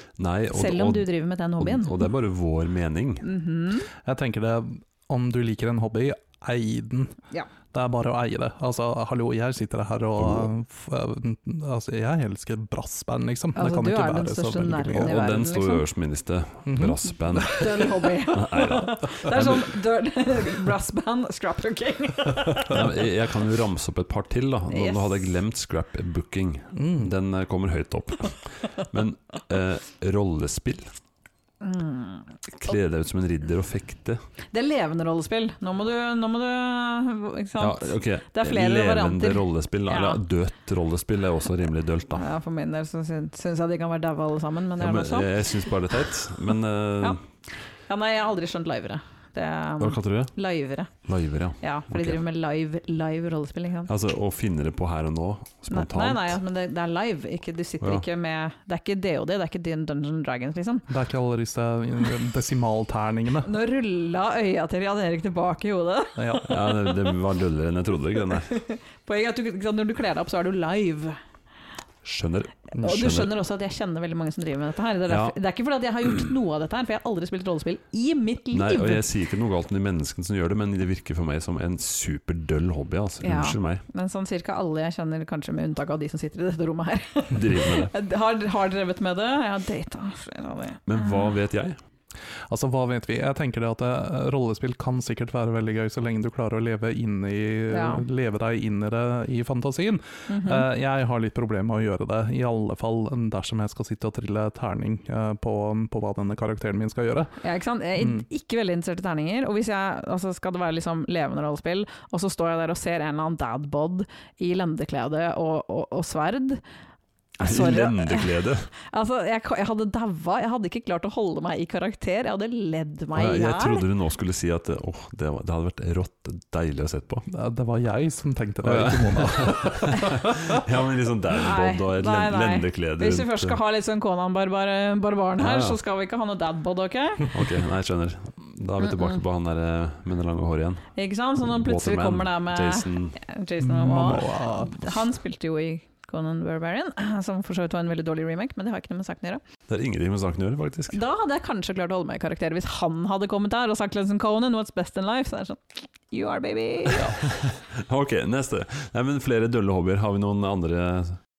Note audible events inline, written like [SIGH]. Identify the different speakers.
Speaker 1: Nei, og,
Speaker 2: Selv om
Speaker 1: og,
Speaker 2: du driver med den
Speaker 1: og,
Speaker 2: hobbyen.
Speaker 1: og det er bare vår mening.
Speaker 2: Mhm.
Speaker 3: Jeg tenker det, om du liker en hobby, Ei den.
Speaker 2: Ja.
Speaker 3: Det er bare å eie det. Altså, hallo, jeg sitter her
Speaker 2: Mm.
Speaker 3: og f- Altså, jeg elsker brassband, liksom.
Speaker 2: Altså,
Speaker 3: det kan
Speaker 2: du
Speaker 3: ikke
Speaker 2: er den
Speaker 3: være så
Speaker 2: største
Speaker 3: veldig
Speaker 2: nerden
Speaker 1: Og,
Speaker 3: mye.
Speaker 2: i
Speaker 1: og
Speaker 2: verden,
Speaker 1: den står
Speaker 2: liksom.
Speaker 1: jo øverst på min liste.
Speaker 3: Mhm.
Speaker 1: Brassband.
Speaker 2: Dønn hobby.
Speaker 1: [LAUGHS] Neida.
Speaker 2: Det er sånn dønn [LAUGHS] brassband, scrapbooking.
Speaker 1: Jeg, jeg kan jo ramse opp et par til. da Nå,
Speaker 2: Yes.
Speaker 1: nå hadde jeg glemt scrapbooking.
Speaker 3: Mm.
Speaker 1: Den eh, kommer høyt opp. Men eh, rollespill.
Speaker 2: Mm.
Speaker 1: Kle deg ut som en ridder og fekte.
Speaker 2: Det er levende rollespill. Nå må du, nå må du ikke
Speaker 1: Ja,
Speaker 2: sant?
Speaker 1: ok.
Speaker 2: Det er flere
Speaker 1: Levende
Speaker 2: varianter.
Speaker 1: rollespill, da.
Speaker 2: Ja.
Speaker 1: eller dødt rollespill, er også rimelig dølt, da.
Speaker 2: Ja, for min del så syns syns jeg de kan være daue alle sammen, men det
Speaker 1: Ja,
Speaker 2: er
Speaker 1: men
Speaker 2: noe sånn.
Speaker 1: jeg jeg syns bare det er teit. Men eh,
Speaker 2: [LAUGHS] Ja. Ja, nei, jeg har aldri skjønt livere. Det er
Speaker 1: hva kalte du det?
Speaker 2: Livere.
Speaker 1: Liver, ja.
Speaker 2: Ja, for de
Speaker 1: Ok.
Speaker 2: driver med live, live rollespill, ikke sant.
Speaker 1: Altså å finne det på her og nå,
Speaker 2: Nei,
Speaker 1: spontant.
Speaker 2: nei, nei, ja, men det, det er live. Ikke, du sitter
Speaker 1: Ja.
Speaker 2: ikke med Det er ikke DOD, det er ikke din Dungeon Dragons, liksom.
Speaker 3: Det er ikke alle disse eh, desimalterningene.
Speaker 2: Nå rulla øya til Jan Erik tilbake i hodet.
Speaker 3: Ja.
Speaker 1: Ja, det, det var døllere enn jeg trodde. ikke den der.
Speaker 2: Poenget er at du, ikke sant, når du kler deg opp, så er du live.
Speaker 1: Skjønner.
Speaker 2: Og du
Speaker 1: Skjønner.
Speaker 2: skjønner også at jeg kjenner veldig mange som driver med dette her. Det er,
Speaker 1: Ja.
Speaker 2: derfor, det er ikke fordi at jeg har gjort noe av dette her, for jeg har aldri spilt rollespill i mitt liv.
Speaker 1: Nei, og jeg sier ikke noe galt om de menneskene som gjør det, men det virker for meg som en superdøll hobby. Altså.
Speaker 2: Ja.
Speaker 1: Unnskyld meg.
Speaker 2: Men sånn cirka alle jeg kjenner, kanskje med unntak av de som sitter i dette rommet her, [LAUGHS]
Speaker 1: Driver med det.
Speaker 2: har, har drevet med det. Jeg har data flere av de.
Speaker 1: Men hva
Speaker 2: Ah.
Speaker 1: vet jeg?
Speaker 3: Altså, hva vet vi? Jeg tenker det at eh, rollespill kan sikkert være veldig gøy, så lenge du klarer å leve, inn i,
Speaker 2: Ja.
Speaker 3: leve deg inn i det i fantasien.
Speaker 2: Mhm.
Speaker 3: Eh, jeg har litt problemer med å gjøre det, i alle fall dersom jeg skal sitte og trille terning eh, på, på hva denne karakteren min skal gjøre.
Speaker 2: Ja, ikke sant? Jeg er
Speaker 3: Mm.
Speaker 2: ikke veldig interessert i terninger. Og hvis jeg, altså skal det være liksom levende rollespill, og så står jeg der og ser en eller annen dadbod i lendeklede og, og, og sverd Ah, Sorry. [LAUGHS]
Speaker 1: Lendeklede.
Speaker 2: Altså, jeg, ka- jeg hadde daua. Jeg hadde ikke klart å holde meg i karakter. Jeg hadde ledd
Speaker 1: Å,
Speaker 2: meg
Speaker 1: Jeg,
Speaker 2: i
Speaker 1: jeg
Speaker 2: hjel.
Speaker 1: trodde du nå skulle si at åh, det, var, det hadde vært rått deilig å se
Speaker 2: [LAUGHS]
Speaker 1: på.
Speaker 3: Det, det var jeg som tenkte
Speaker 1: Å,
Speaker 3: det,
Speaker 1: ja.
Speaker 3: ikke
Speaker 1: [LAUGHS]
Speaker 3: Mona.
Speaker 1: Ja, men liksom
Speaker 2: Nei,
Speaker 1: Downbod og et
Speaker 2: nei,
Speaker 1: len-
Speaker 2: nei.
Speaker 1: lendeklede
Speaker 2: Hvis vi først skal
Speaker 1: rundt
Speaker 2: ha litt sånn Conan barbar, Barbaren her,
Speaker 1: Ja, ja.
Speaker 2: så skal vi ikke ha noe dadbod, ok?
Speaker 1: Ok, nei, jeg skjønner. Da er vi tilbake på han der eh, med det lange håret igjen.
Speaker 2: Ikke sant? Så når plutselig
Speaker 1: Waterman,
Speaker 2: kommer det med
Speaker 1: Jason.
Speaker 2: Jason Momoa.
Speaker 3: Momoa.
Speaker 2: Han spilte jo i Conan Barbarian, som for så vidt var en veldig dårlig remake, men det har ikke noe med saken å gjøre.
Speaker 1: Det er ingenting med saken å gjøre, faktisk.
Speaker 2: Da hadde jeg kanskje klart å holde meg i karakter hvis han hadde kommet der og sagt Lenson Conan, what's best in life? Så er det sånn You are baby.
Speaker 1: Ok, neste. Nei, men flere dølle hobbyer. Har vi noen andre